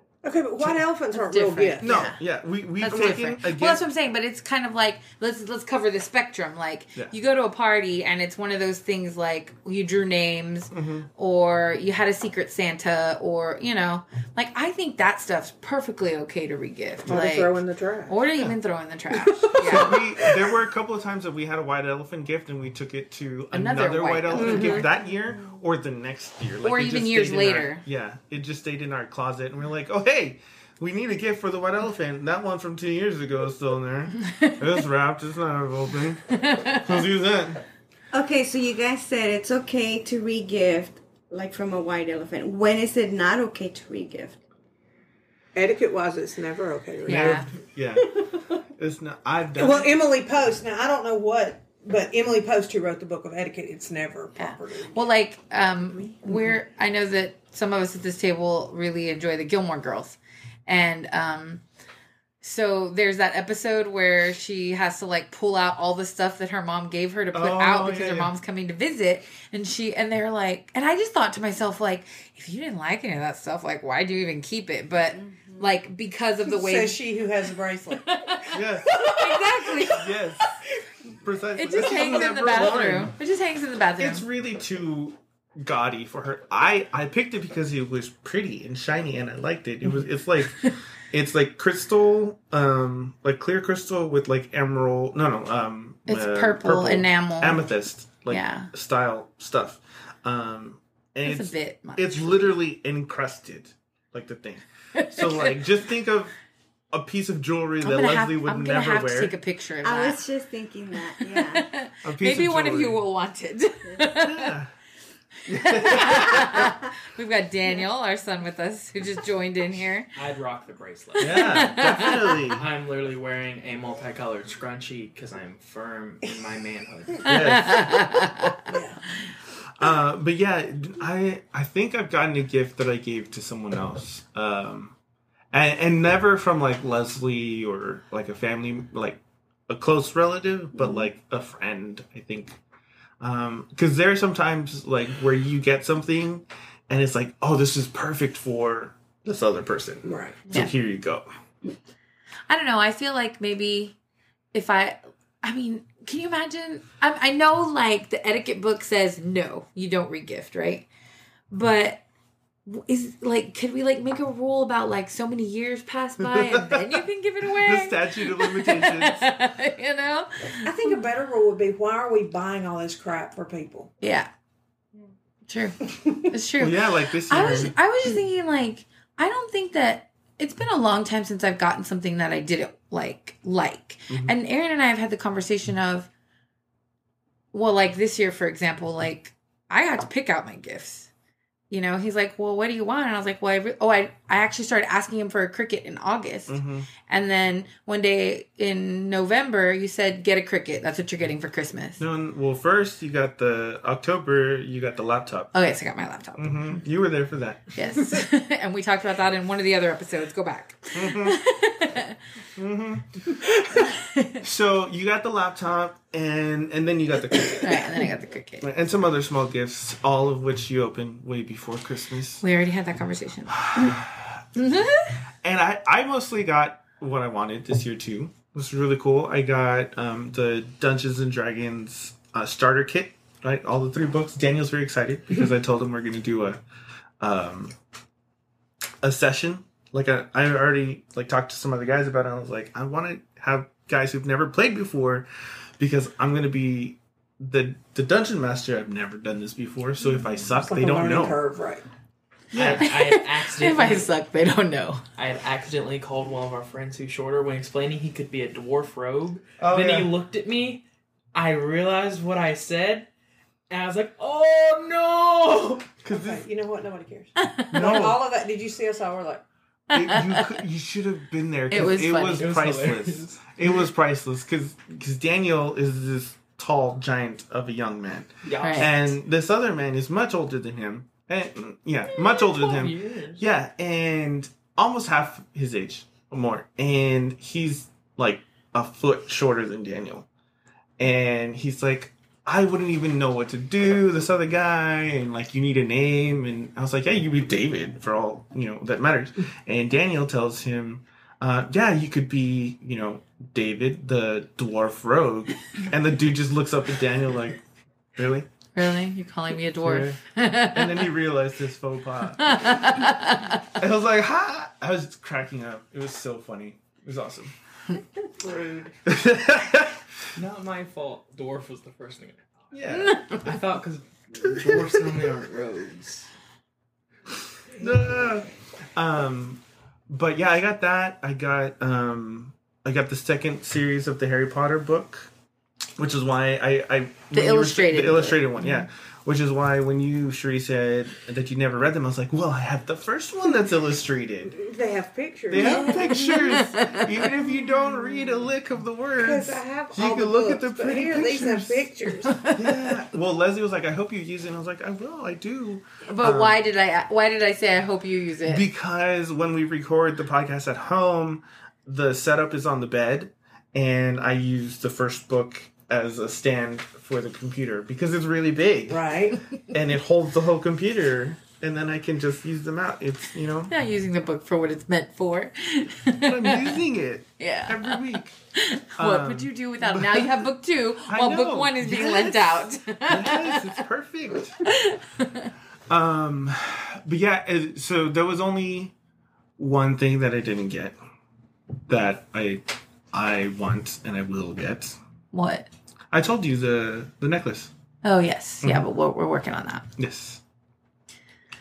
Okay, but white elephants aren't real different. gifts. no, Yeah. yeah, we we've That's taken different. a Well, that's what I'm saying. But it's kind of like let's let's cover the spectrum. Like Yeah. you go to a party and it's one of those things like you drew names, Mm-hmm. or you had a secret Santa, or you know, like I think that stuff's perfectly okay to regift. Or like throw in the trash. or to even throw in the trash. Yeah. we, there were a couple of times that we had a white elephant gift and we took it to Another another, white white, elephant elephant. gift that year or the next year. Like Or even just years stayed in our- later. yeah, it just stayed in our closet and we are like, oh, hey, we need a gift for the white elephant. That one from two years ago is still in there. it's wrapped, it's not open. Let's use that. Okay, so you guys said it's okay to regift, like from a white elephant. When is it not okay to regift? Etiquette wise, it's never okay. to read. Yeah. Yeah. It's not, I've done Well. Emily Post. Now I don't know what, but Emily Post, who wrote the book of etiquette, it's never properly. Well, like um, we're I know that some of us at this table really enjoy the Gilmore Girls, and um, so there's that episode where she has to like pull out all the stuff that her mom gave her to put Oh, out because yeah, her yeah. mom's coming to visit, and she and they're like, and I just thought to myself like, if you didn't like any of that stuff, like why do you even keep it? But like because of the way Says she who has a bracelet. Yes. exactly. Yes. Precisely. It just This hangs in the bathroom. worn. It just hangs in the bathroom. It's really to gaudy for her. I I picked it because it was pretty and shiny and I liked it. It was it's like it's like crystal, um, like clear crystal with like emerald. No, no, um, It's uh, purple enamel. amethyst, like Yeah. style stuff. Um, and It's it's a bit much. it's literally encrusted, like the thing. So like, just think of a piece of jewelry I'm that Leslie have, would I'm never have wear. to take a picture of I that. was just thinking that. Yeah. A piece Maybe of one of you will want it. Yeah. We've got Daniel, our son, with us, who just joined in here. I'd rock the bracelet. Yeah, definitely. I'm literally wearing a multicolored scrunchie because I'm firm in my manhood. Yes. Yeah. Uh, but yeah, I I think I've gotten a gift that I gave to someone else, um, and and never from like Leslie or like a family like a close relative, but like a friend. I think Um, because there are sometimes like where you get something and it's like, oh, this is perfect for this other person. Right. So Yeah. here you go. I don't know. I feel like maybe if I, I mean, can you imagine? I, I know like the etiquette book says no, you don't regift, right? But is like, could we like make a rule about like so many years pass by and then you can give it away? The statute of limitations. you know? I think a better rule would be why are we buying all this crap for people? Yeah. True. It's true. well, yeah, like this year. I was I was just thinking like I don't think that it's been a long time since I've gotten something that I didn't like like. Mhm. And Aaron and I have had the conversation of well like this year for example like I got to pick out my gifts. You know, he's like, "Well, what do you want?" And I was like, "Well, I re- oh, I I actually started asking him for a Cricut in August." Mhm. And then one day in November, you said, "Get a Cricut. That's what you're getting for Christmas." No, well, first you got the October, you got the laptop. Okay, so I got my laptop. hmm You were there for that. Yes. and we talked about that in one of the other episodes. Go back. hmm so you got the laptop, and and then you got the. All right, and then I got the Cricut. and some other small gifts, all of which you opened way before Christmas. We already had that conversation. And I, I mostly got what I wanted this year too. It was really cool. I got um, the Dungeons and Dragons uh, starter kit, right? All the three books. Daniel's very excited because I told him we're going to do a um, a session. Like I, I already like talked to some other guys about it. I was like, I want to have guys who've never played before because I'm going to be the the dungeon master. I've never done this before, so if I suck, like they a don't know. curve, right? I, I had if I accidentally, suck, they don't know. I had accidentally called one of our friends who's shorter when explaining he could be a dwarf rogue. Oh, then yeah. he looked at me. I realized what I said, and I was like, "Oh no!" Because Okay, you know what? Nobody cares. no, Like, all of that. Did you see us all? We're like, it, you could, you should have been there. It was it funny. was It was priceless. Hilarious. it was priceless because because Daniel is this tall giant of a young man, Yeah. Right. and this other man is much older than him. And, yeah, much older than 12 him. years. Yeah, and almost half his age or more. And he's like a foot shorter than Daniel. And he's like, I wouldn't even know what to do. This other guy, and like, you need a name. And I was like, yeah, you be David for all you know that matters. And Daniel tells him, uh, yeah, you could be, you know, David, the dwarf rogue. And the dude just looks up at Daniel like, really? Really? You're calling me a dwarf? And then he realized his faux pas. I was like, ha! I was cracking up. It was so funny. It was awesome. Rude. Not my fault. Dwarf was the first thing I yeah. I thought because dwarfs normally aren't rogues. No. Um, but yeah, I got that. I got um, I got the second series of the Harry Potter book, which is why I I when you were- illustrated the illustrated one, yeah. Which is why when you Sheree said that you never read them, I was like, well, I have the first one that's illustrated. they have pictures. They have pictures, even if you don't read a lick of the words. Because I have You all can the look books, at the but pretty here these have pictures. pictures. Yeah. Well, Leslie was like, "I hope you use it." And I was like, "I will. I do." but Um, why did I? Why did I say I hope you use it? Because when we record the podcast at home, the setup is on the bed, and I use the first book as a stand for the computer because it's really big right. and it holds the whole computer. and then I can just use them out. It's you know, Not using the book for what it's meant for. I'm using it yeah. every week. what Um, would you do without it? Now you have book two, while know. book one is being Yes. lent out. yes, it's perfect. Um, but yeah, so there was only one thing that I didn't get that I I want and I will get. what? I told you the the necklace. Oh yes, yeah, Mm-hmm. but we're, we're working on that. Yes.